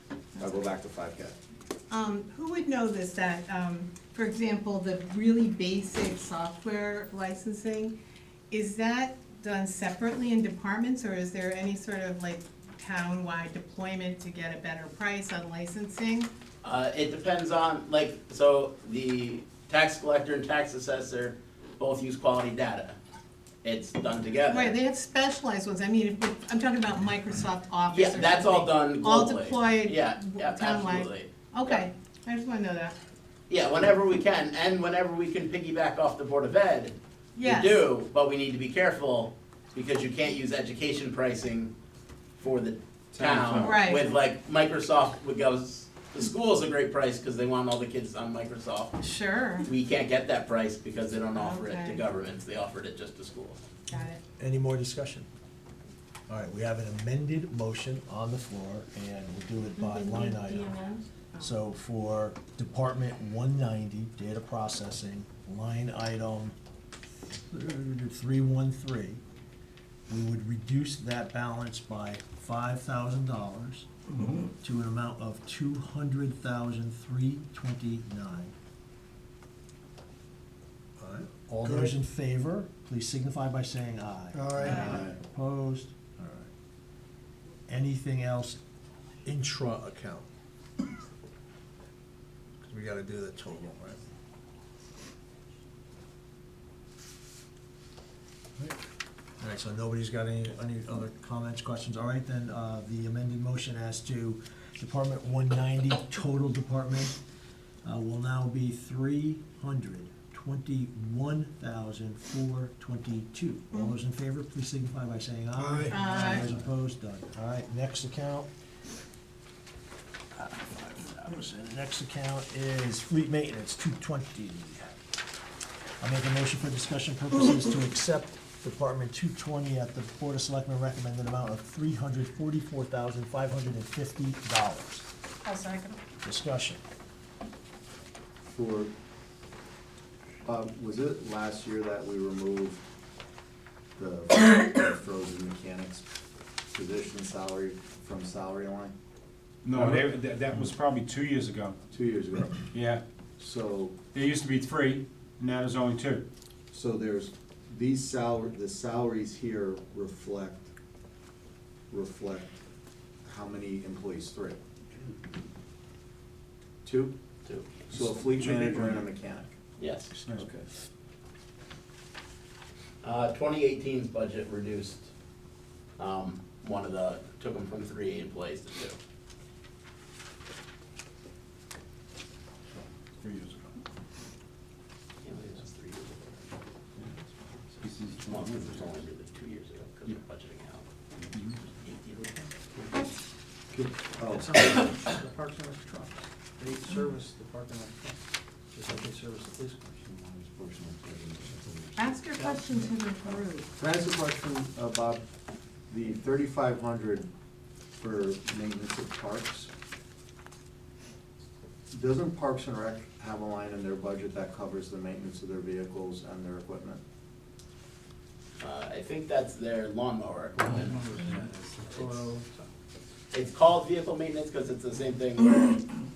I'll go back to five K. Um, who would know this, that, um, for example, the really basic software licensing, is that done separately in departments, or is there any sort of like town-wide deployment to get a better price on licensing? Uh, it depends on, like, so the tax collector and tax assessor both use quality data. It's done together. Right, they have specialized ones, I mean, if- I'm talking about Microsoft Office or Yeah, that's all something. done globally. All deployed Yeah, yeah, townwide. absolutely. Okay, I just wanna know that, Yeah, whenever we can, and whenever we can piggyback off the Board of Ed, we yes. do, but we need to be careful, because you can't use education pricing for the town. Right. With like, Microsoft would go, s- the school's a great price, cause they want all the kids on Microsoft. Sure, We can't get that price because they don't offer it to Okay. governments, they offered it just to schools. got it. Any more discussion? All right, we have an amended motion on the floor, and we'll do it by line item. So for Department one ninety, data processing, line item three one three, we would reduce that balance by five thousand dollars to an amount of two hundred thousand three twenty-nine. All right, all those in favor, please signify by saying aye. Aye. Opposed? All right. Anything else intra-account? Because we gotta do the total, right? All right, so nobody's got any, any other comments, questions? All right, then, uh, the amended motion as to Department one ninety, total department, uh, will now be three hundred twenty-one thousand four twenty-two. All those in favor, please signify by saying aye. Aye. Aye. Those opposed, done. All right, next account. Uh, $5,000. The Next account is fleet maintenance, two twenty. I make a motion for discussion purposes to accept Department two twenty at the Board of Selectmen recommended amount of three hundred forty-four thousand five hundred and fifty dollars. I'll second. Discussion. For, um, was it last year that we removed the frozen mechanics position salary from salary line? No, they, that, that was probably two years ago, Two years ago. yeah. So, There used to be three, now there's only two. so there's, these salary, the salaries here reflect, reflect how many employees? Three? Two? Two. So a fleet manager and a mechanic. Yes. Nice. Uh, 2018's budget reduced, um, one of the, took them from three employees to two. Three years ago. Can't believe that's three years ago. This is Well, one because it years was ago. Mm-hmm. only really two years ago, because Yeah. we're budgeting out. eight years ago. Oh, It's not the Parks and Rec truck. They service the Park and Rec truck, just like they service the police cars. Ask your question to the group. Can I ask a question about the thirty-five hundred for maintenance of parks? Doesn't Parks and Rec have a line in their budget that covers the maintenance of their vehicles and their equipment? Uh, I think that's their lawnmower equipment. Toro, It's called vehicle maintenance because it's the same thing where,